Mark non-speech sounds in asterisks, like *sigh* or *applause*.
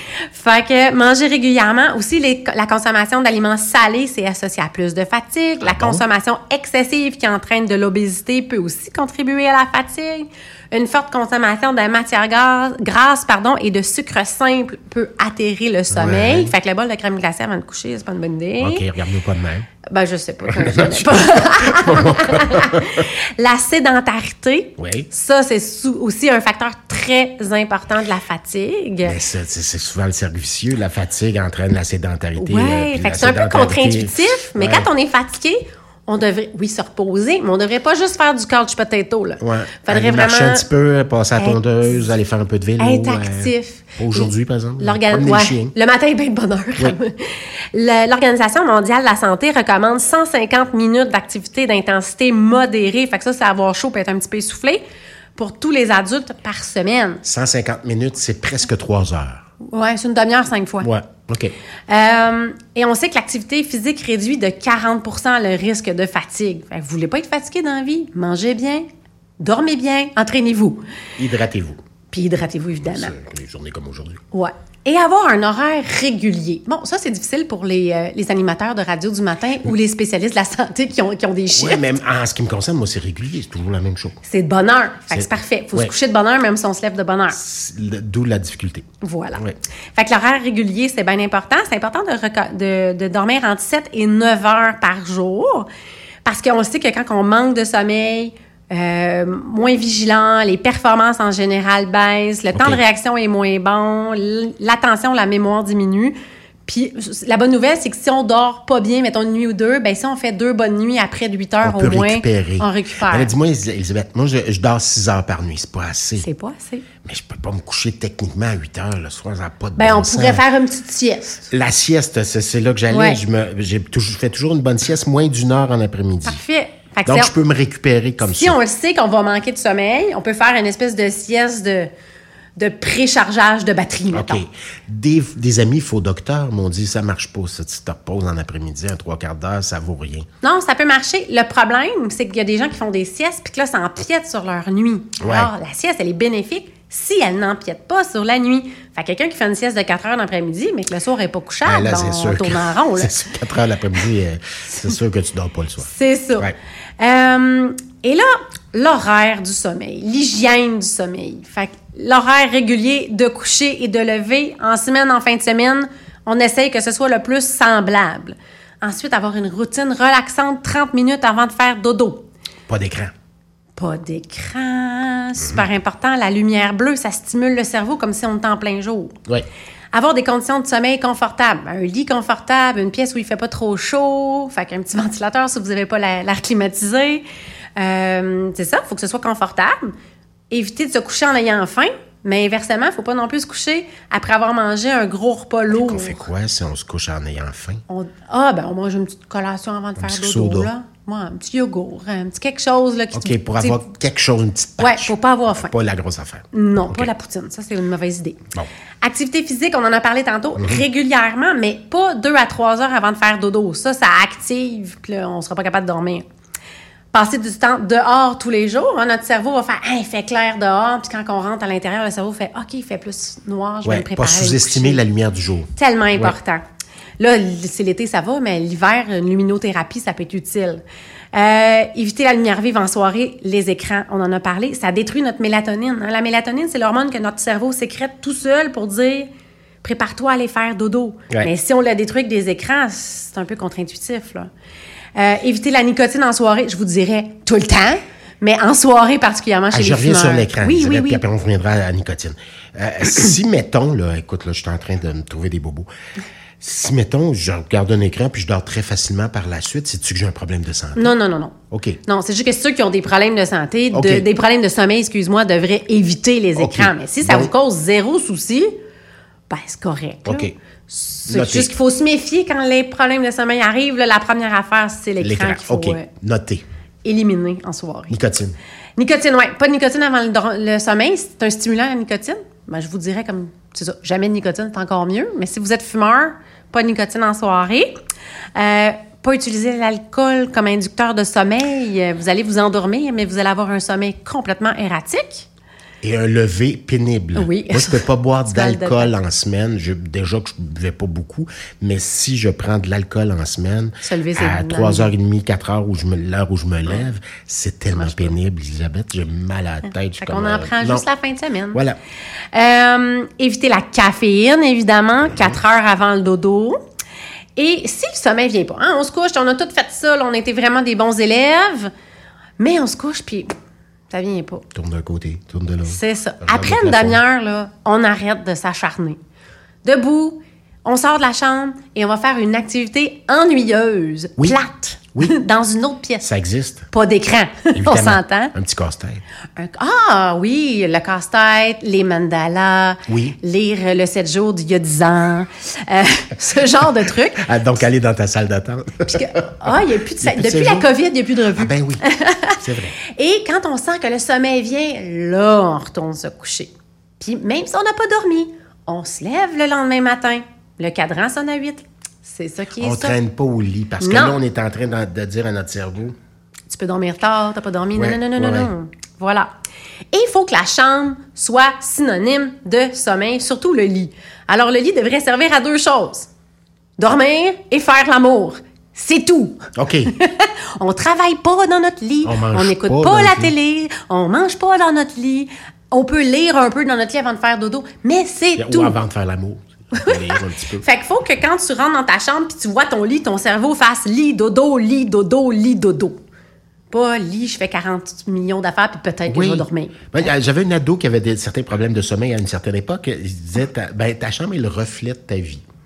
Fait que manger régulièrement, aussi les- la consommation d'aliments salés, c'est associé à plus de fatigue. la Ah bon? consommation excessive qui entraîne de l'obésité peut aussi contribuer à la fatigue. Une forte consommation de matières gaz- grasses pardon, et de sucre simple peut atterrir le sommeil. Fait que le bol de crème glacée avant de coucher, c'est pas une bonne idée. OK, regarde-nous pas de même. Ben, je sais pas. *laughs* je connais pas. la sédentarité, Oui. ça, c'est sou- aussi un facteur très important de la fatigue. Mais ça, c'est c'est souvent le cercle vicieux. La fatigue entraîne la sédentarité. euh, Ouais, puis fait la que c'est un peu sédentarité- contre-intuitif, mais Ouais. quand on est fatigué, on devrait, oui, se reposer, mais on devrait pas juste faire du couch potato, là. Ouais. Faudrait aller marcher vraiment un petit peu, passer à la être- tondeuse, aller faire un peu de vélo. être euh, actif. Aujourd'hui, par exemple. L'organ- promener ouais, le chien. le matin est bien de bonne heure. *laughs* Le- L'Organisation mondiale de la santé recommande 150 minutes d'activité d'intensité modérée. Fait que ça, c'est avoir chaud et être un petit peu essoufflé pour tous les adultes par semaine. 150 minutes, c'est presque trois heures. Ouais, c'est une demi-heure cinq fois. Ouais. OK. Euh, et on sait que l'activité physique réduit de 40 le risque de fatigue. Fait que vous voulez pas être fatigué dans la vie? Mangez bien, dormez bien, entraînez-vous. Hydratez-vous. Puis hydratez-vous, évidemment. C'est Des journées comme aujourd'hui. Ouais. Et avoir un horaire régulier. Bon, ça, c'est difficile pour les, euh, les animateurs de radio du matin ou les spécialistes de la santé qui ont, qui ont des chiffres. Oui, même en ce qui me concerne, moi, c'est régulier. C'est toujours la même chose. C'est de bonne heure. Fait que C'est- c'est parfait. Faut Ouais. se coucher de bonne heure, même si on se lève de bonne heure. C'est le- D'où la difficulté. Voilà. Ouais. Fait que l'horaire régulier, c'est bien important. C'est important de, reco- de, de dormir entre 7 et 9 heures par jour parce qu'on sait que quand on manque de sommeil, euh, moins vigilant, les performances en général baissent, le temps de réaction est moins bon, l- l'attention, la mémoire diminue. Puis la bonne nouvelle, c'est que si on dort pas bien, mettons une nuit ou deux, ben si on fait deux bonnes nuits après de 8 heures On au peut moins, récupérer. on récupère. Ah, mais Dis-moi, Elis- Elisabeth, moi, je, je dors six heures par nuit. C'est pas assez. c'est pas assez. Mais je peux pas me coucher techniquement à 8 heures le soir. Ça n'a pas de Ben bon on sens. pourrait faire une petite sieste. La sieste, c'est c'est là que j'allais. Ouais. Je me- J'ai toujours, je fais toujours une bonne sieste, moins d'une heure en après-midi. Parfait. Fait que Donc, c'est- je peux me récupérer comme si ça. on le sait qu'on va manquer de sommeil, on peut faire une espèce de sieste de, de préchargeage de batterie, mettons. OK. Des, des amis faux docteurs m'ont dit ça marche pas, ça. Tu te reposes en après-midi, un trois quarts d'heure, ça vaut rien. Non, ça peut marcher. Le problème, c'est qu'il y a des gens qui font des siestes, puis que là, ça empiète sur leur nuit. Ouais. Alors, la sieste, elle est bénéfique si elle n'empiète pas sur la nuit. Fait que quelqu'un qui fait une sieste de 4 heures l'après-midi, mais que le soir n'est pas couchable, Ben là, c'est on sûr. tourne *laughs* en rond. que- là. C'est sûr, 4 heures l'après-midi, euh, c'est sûr que tu dors pas le soir. C'est ça. Ouais. Euh, et là, l'horaire du sommeil, l'hygiène du sommeil. Fait que l'horaire régulier de coucher et de lever en semaine, en fin de semaine, on essaye que ce soit le plus semblable. Ensuite, avoir une routine relaxante 30 minutes avant de faire dodo. Pas d'écran. Pas d'écran, super important. La lumière bleue, ça stimule le cerveau comme si on était en plein jour. Oui. Avoir des conditions de sommeil confortables, Ben, un lit confortable, une pièce où il fait pas trop chaud, fait qu'un petit *laughs* ventilateur si vous n'avez pas la- l'air climatisé. Euh, c'est ça, faut que ce soit confortable. Éviter de se coucher en ayant faim, mais inversement, faut pas non plus se coucher après avoir mangé un gros repas lourd. On fait quoi si on se couche en ayant faim? On- ah ben on mange une petite collation avant de faire petit dodo soda. là. Ouais, un petit yogourt, un petit quelque chose là qui OK, pour tu sais, avoir quelque chose, une petite Ouais, patch. faut pas avoir faim. Mm, Pas la grosse affaire. Non, OK. pas la poutine. Ça, c'est une mauvaise idée. Bon. Mhm. Activité physique, on en a parlé tantôt, régulièrement, mais pas deux à trois heures avant de faire dodo. Ça, ça active, puis là, on sera pas capable de dormir. Passer du temps dehors tous les jours, hein, notre cerveau va faire Hey, il fait clair dehors », puis quand on rentre à l'intérieur, le cerveau fait « OK, il fait plus noir, je vais Ouais, me préparer pas à aller me sous-estimer coucher. la lumière du jour. Tellement important. Là, l- c'est l'été, ça va, mais l'hiver, une luminothérapie, ça peut être utile. Euh, éviter la lumière vive en soirée, les écrans, on en a parlé, ça détruit notre mélatonine. hein. La mélatonine, c'est l'hormone que notre cerveau sécrète tout seul pour dire prépare-toi à aller faire dodo. Ouais. Mais si on la détruit avec des écrans, c'est un peu contre-intuitif. là. Euh, éviter la nicotine en soirée, je vous dirais tout le temps, mais en soirée particulièrement chez Ah, les je reviens fumeurs. sur l'écran, Oui, je oui, dirais, oui. puis après on reviendra à la nicotine. Euh, *coughs* si, mettons, là, écoute, là, je suis en train de me trouver des bobos. Si, mettons, je regarde un écran puis je dors très facilement par la suite, c'est-tu que j'ai un problème de santé? Non, non, non, non. OK. Non, c'est juste que ceux qui ont des problèmes de santé, de- OK. des problèmes de sommeil, excuse-moi, devraient éviter les OK. écrans. Mais si ça Donc- vous cause zéro souci, ben c'est correct. là. OK. C'est Noté. juste qu'il faut se méfier quand les problèmes de sommeil arrivent. là, la première affaire, c'est l'écran L'écran. qu'il faut OK. euh, Noté. éliminer en soirée. Nicotine. Nicotine, oui. Pas de nicotine avant le, dor- le sommeil. C'est un stimulant la nicotine. Ben, je vous dirais comme, c'est ça, jamais de nicotine, c'est encore mieux. Mais si vous êtes fumeur, pas de nicotine en soirée. Euh, pas utiliser l'alcool comme inducteur de sommeil. Euh, Vous allez vous endormir, mais vous allez avoir un sommeil complètement erratique. Et un lever pénible. Oui. Moi, je peux *laughs* pas boire Tu parles d'alcool en semaine. Je- déjà que je buvais pas beaucoup, mais si je prends de l'alcool en semaine, Se lever, c'est à une 3h30, 4h, où je me, l'heure où je me lève, c'est tellement pénible, Elisabeth. J'ai mal à la tête. je suis Fait comme, qu'on en euh, prend non. juste la fin de semaine. Voilà. Euh, éviter la caféine, évidemment, 4 heures avant le dodo. Et si le sommeil vient pas, hein, on se couche, on a tout fait ça, là, on était vraiment des bons élèves, mais on se couche, puis ça vient pas. Tourne d'un côté, tourne de l'autre. C'est ça. Regarde Après le une plafond. demi-heure, là, on arrête de s'acharner. Debout, on sort de la chambre et on va faire une activité ennuyeuse, Oui. plate, *laughs* Oui. dans une autre pièce. Ça existe. Pas d'écran, *laughs* on évidemment. s'entend. Un petit casse-tête. Un- Ah oui, le casse-tête, les mandalas, Oui. lire le 7 jours d'il y a 10 ans, euh, *laughs* ce genre de truc. Ah, donc, aller dans ta salle *laughs* d'attente. Puis que- ah, il n'y a plus de... Il y a plus de Depuis la séjour. COVID, il n'y a plus de ah, revue. ben oui. C'est vrai. Et quand on sent que le sommeil vient, là, on retourne se coucher. Puis même si on n'a pas dormi, on se lève le lendemain matin. Le cadran sonne à 8. C'est ça qui est On ça. traîne pas au lit parce que Non. là, on est en train d'en- de dire à notre cerveau. Tu peux dormir tard, t'as pas dormi. Ouais, non, non, non, non, ouais, non. Voilà. Et il faut que la chambre soit synonyme de sommeil, surtout le lit. Alors, le lit devrait servir à deux choses. Dormir et faire l'amour. C'est tout. *laughs* OK. On travaille pas dans notre lit. On mange On n'écoute pas pas, dans la notre lit. télé. On mange pas dans notre lit. On peut lire un peu dans notre lit avant de faire dodo. Mais c'est tout. Ou avant de faire l'amour. On peut lire un petit peu. Fait qu'il faut que quand tu rentres dans ta chambre puis tu vois ton lit, ton cerveau fasse lit, dodo, lit, dodo, lit, dodo. Pas lit, je fais 40 millions d'affaires puis peut-être que je vais dormir. Ben, euh, J'avais une ado qui avait des- certains problèmes de sommeil à une certaine époque. Il disait, ta, ben, ta chambre est le reflet de ta vie.